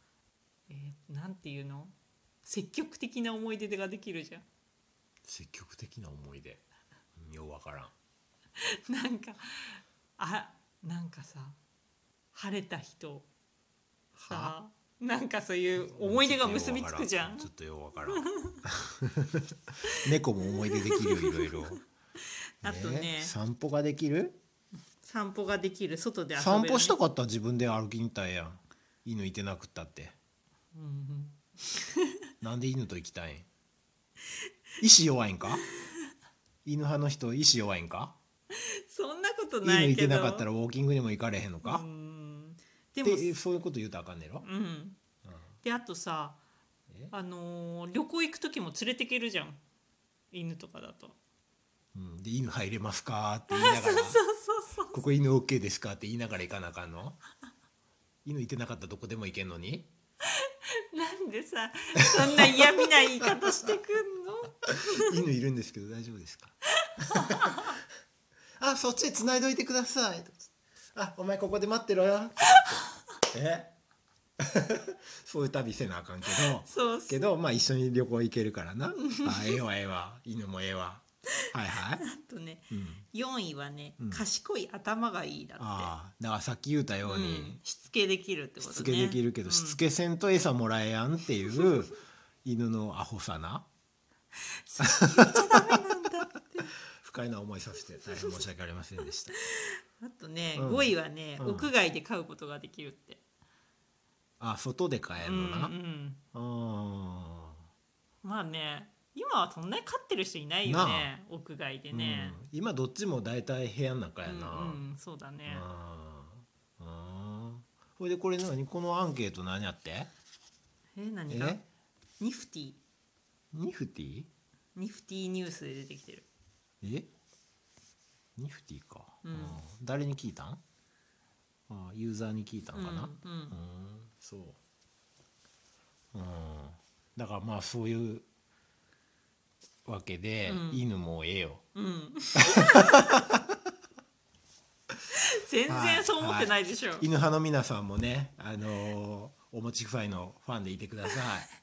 えーなんていうの積極的な思い出ができるじゃん積極的な思い出うんようわからんなんかあなんかさ晴れた日とさなんかそういう思い出が結びつくじゃんちょっとようわからん。ちょっとようわからん 猫も思い出できるよいろいろ。 あとね散歩ができる？散歩ができる外で遊べるね、散歩したかったら自分で歩きに行ったらええやん。犬いてなくったって。うんうんなんで犬と行きたいん？意志弱いんか？犬派の人意志弱いんか？そんなことな犬いいけてどなかったらウォーキングにも行かれへんのかう？んでもでそういうこと言うたらあかんねやろ。うんうんであとさえあのー旅行行く時も連れてけるじゃん犬とかだとうん、で犬入れますかって言いながら そうここ犬 OK ですか?」って言いながら行かなあかんの犬いてなかったらどこでも行けんのになんでさそんな嫌味な言い方してく んの犬いるんですけど大丈夫です かあそっちで繋いどいてくださいあお前ここで待ってろ よえ そういう旅せなあかんけどそうけそうどまあ一緒に旅行行ける からなあええわええわ犬もええわはいはい、あとねうん、 4位はね、うん賢い頭がいいだってああだからさっき言ったよううに、ん、しつけできるってことしねつけできるけど、うんしつけせんと餌もらえやんっていう犬のアホさな不快な思いさせて大変申し訳ありませんで したあとね、うん5位はね、うん屋外で飼うことができるって、あ外で飼えうるんうのな、うんん、あまあね今はそんなに飼ってる人いないよね屋外でー、ね、うん今どっちも大体部屋の中うんやな、うんそうだねあーあーほいでこれ何このアンケート何やってえー何がえニフティニフティニフティニュースで出てきてるえニフティか、うんあー誰に聞いたんあーユーザーに聞いたんかな、うんうんうんそう、うん、だからまあそういうわけで、うん犬もええようん、 全然そう思ってないでしょ、犬派の皆さんもねあのーおもち夫妻のファンでいてくださ